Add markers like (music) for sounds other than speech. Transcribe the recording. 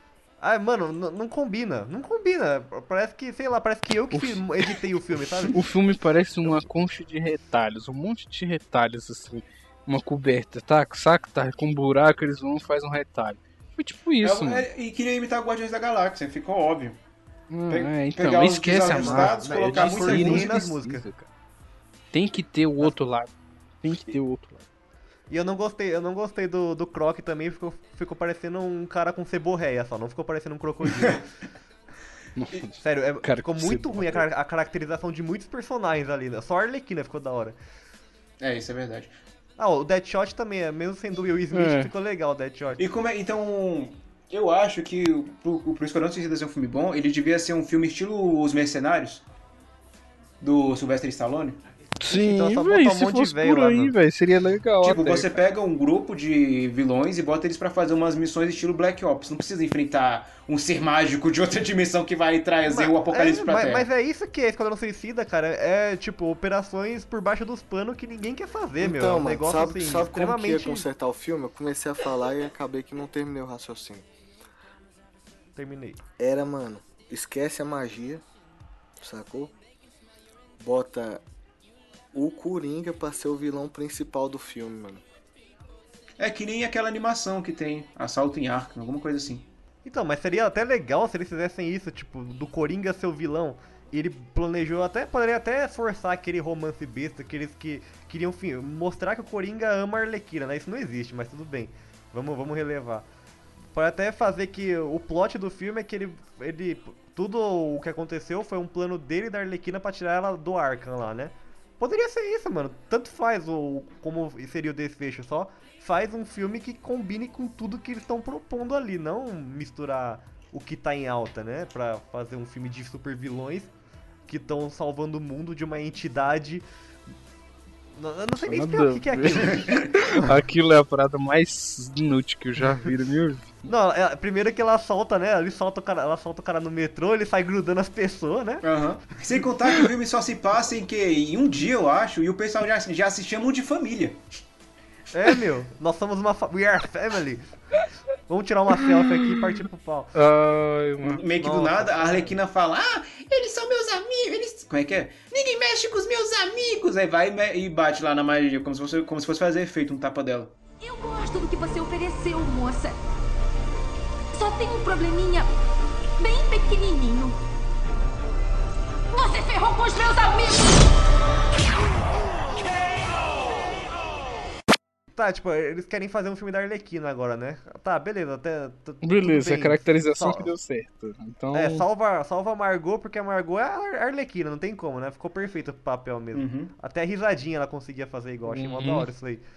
Ah, mano, n- não combina, não combina. Parece que, sei lá, parece que eu que fi- editei o filme, (laughs) sabe? O filme parece uma concha de retalhos, um monte de retalhos, assim. Uma coberta, tá? Saca? Tá com um buraco, eles vão e fazem um retalho. Foi tipo isso, É, mano. é, e queria imitar Guardiões da Galáxia, ficou óbvio. Não, Pe- é, então, pegar os esquece a desajustados, Marvel. né? colocar Eles muita nem música nas precisam, músicas. cara. Tem que ter o outro lado. Tem que ter o outro lado. E eu não gostei, eu não gostei do, do Croc também, ficou, ficou parecendo um cara com ceborreia só, não ficou parecendo um crocodilo. Sério, é- Cara ficou com muito ruim a, ceborreia. cara- a caracterização de muitos personagens ali, né? só a Arlequina ficou da hora. É, isso é verdade. Ah, o Deadshot também, é, mesmo sendo o Will Smith, É. ficou legal o Deadshot. E como é, então, eu acho que o- pro, pro Esquadrão Suicida ser um filme bom, ele devia ser um filme estilo Os Mercenários, do Sylvester Stallone. Sim, Então só velho, botar um se monte de fosse velho por lá, aí, mano. velho, seria legal tipo, até. você pega um grupo de vilões e bota eles pra fazer umas missões estilo Black Ops. Não precisa enfrentar um ser mágico de outra (laughs) dimensão que vai trazer o apocalipse é, pra mas, Terra. mas é isso que é Esquadrão Suicida, cara. É, tipo, operações por baixo dos panos que ninguém quer fazer, meu. É Então, um mano, negócio sabe, assim, sabe como que é ia extremamente. consertar o filme? Eu comecei a falar e acabei que não terminei o raciocínio. Terminei. Era, mano, esquece a magia, sacou? Bota o Coringa pra ser o vilão principal do filme, mano. É que nem aquela animação que tem, Assalto em Arkham, alguma coisa assim. Então, mas seria até legal se eles fizessem isso, tipo, do Coringa ser o vilão. E ele planejou até, poderia até forçar aquele romance besta, aqueles que queriam enfim, mostrar que o Coringa ama a Arlequina, né? Isso não existe, mas tudo bem. Vamos, vamos relevar. Para até fazer que o plot do filme é que ele, ele. Tudo o que aconteceu foi um plano dele e da Arlequina pra tirar ela do Arkham lá, né? Poderia ser isso, mano. Tanto faz o como seria o desfecho só. Faz um filme que combine com tudo que eles estão propondo ali, não misturar o que tá em alta, né? Pra fazer um filme de super vilões que estão salvando o mundo de uma entidade. Não- Eu não sei nem explicar o que, que é aquilo. Aquilo é a parada mais inútil que eu já vi na minha vida. (laughs) Não, é, primeiro que ela solta, né? Ele solta o cara, ela solta o cara no metrô, ele sai grudando as pessoas, né? Aham. Sem contar que o filme só se passa em que em um dia, eu acho, e o pessoal já, já se chamam de família. É, meu. Nós somos uma. fa- We are family. Vamos tirar uma selfie aqui e partir pro pau. Ai, mano. Meio que do Hum. Nossa. nada, a Arlequina fala: Ah, eles são meus amigos, eles. Como é que é? Ninguém mexe com os meus amigos! Aí vai e me- e bate lá na magia, como se fosse, como se fosse fazer efeito um tapa dela. Eu gosto do que você ofereceu, moça. Só tem um probleminha bem pequenininho. Você ferrou com os meus amigos! Tá, tipo, eles querem fazer um filme da Arlequina agora, né? Tá, beleza, até. tu- tudo Beleza, bem. a caracterização Sal- que deu certo. Então, É, salva, salva a Margot, porque a Margot é a Ar- Arlequina, não tem como, né? Ficou perfeito pro papel mesmo. Uhum. Até a risadinha ela conseguia fazer igual, achei mó Uhum. da hora isso aí.